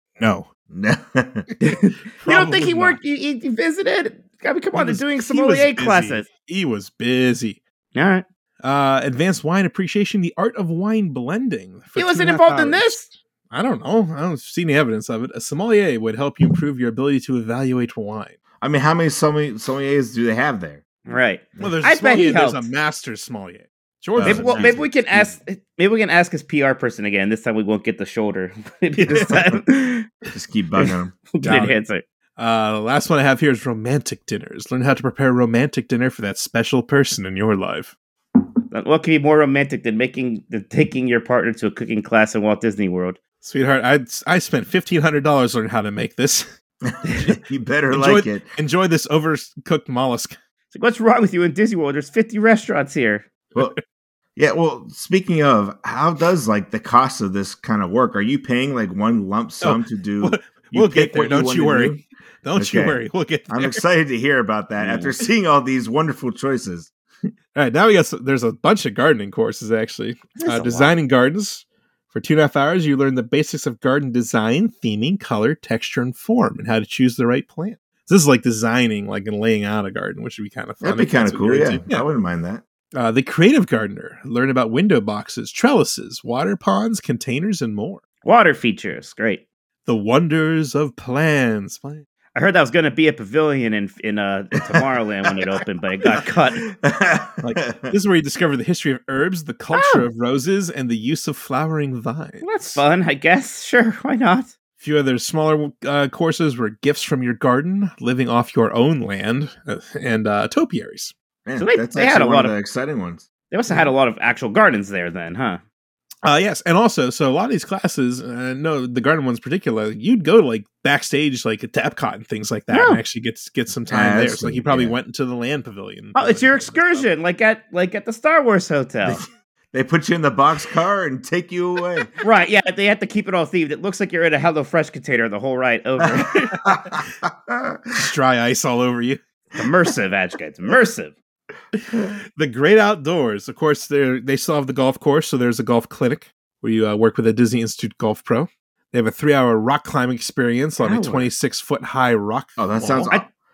no? No. you don't think Probably he not. worked? He, he- he visited? I mean, come He on, they're was- doing he was busy. sommelier classes. He was busy. All right. Uh, Advanced Wine Appreciation: The Art of Wine Blending. for He two wasn't and a half involved in hours. this. I don't know. I don't see any evidence of it. A sommelier would help you improve your ability to evaluate wine. I mean, how many sommel- sommeliers do they have there? Right. Well, there's a I bet sommelier, he there's a helped. master sommelier. George, Maybe, maybe, Uh, well, maybe we can Excuse ask. Hmm. Maybe we can ask his PR person again. This time we won't get the shoulder. maybe this time we'll Just keep bugging them. get Doubt an it. answer. uh, the last one I have here is romantic dinners. Learn how to prepare a romantic dinner for that special person in your life. Like, What could be more romantic than making than taking your partner to a cooking class in Walt Disney World? Sweetheart, I I spent fifteen hundred dollars learning how to make this. you better Enjoy- like it. Enjoy this overcooked mollusk. It's like, what's wrong with you in Disney World? There's 50 restaurants here. Well, yeah. Well, speaking of, how does like the cost of this kind of work? Are you paying like one lump sum to do? Oh, We'll, you we'll get pick there. what Don't want you to worry. do? Don't you Okay. worry. We'll get there. I'm excited to hear about that after seeing all these wonderful choices. All right, now we got some, there's a bunch of gardening courses actually. a Uh, lot. designing gardens for two and a half hours, you learn the basics of garden design, theming, color, texture, and form, and how to choose the right plant. So this is like designing, like and laying out a garden, which would be kind of fun. That'd be if that's kind of what cool. you're Yeah, into. I wouldn't mind that. Uh, the creative gardener learn about window boxes, trellises, water ponds, containers, and more. Water features, great. The wonders of plans. Plan- I heard that was going to be a pavilion in in uh in Tomorrowland when it opened, but it got cut. Like, This is where you discover the history of herbs, the culture Oh. of roses, and the use of flowering vines. Well, that's fun, I guess. Sure, why not? few other smaller uh, courses were gifts from your garden, living off your own land, uh, and uh, topiaries. Man, So they- that's they actually had a one lot of of- the exciting ones. They must have had a lot of actual gardens there then, huh? Uh, yes, and also, so a lot of these classes, uh, no, the garden ones in particular, you'd go like backstage, like to Epcot and things like that, Yeah. and actually get get some time there. So, like, Absolutely, you probably yeah. went to the land pavilion. Oh, it's your excursion, like at like at the Star Wars hotel. They put you in the box car and take you away. right, yeah, they have to keep it all themed. It looks like you're in a Hello Fresh container the whole ride over. It's dry ice all over you. immersive, Ashka. It's immersive. The great outdoors, of course, they they still have the golf course, so there's a golf clinic where you uh, work with a Disney Institute golf pro. They have a three-hour rock climbing experience on a Hour. 26-foot high rock. oh, that wall. sounds. I-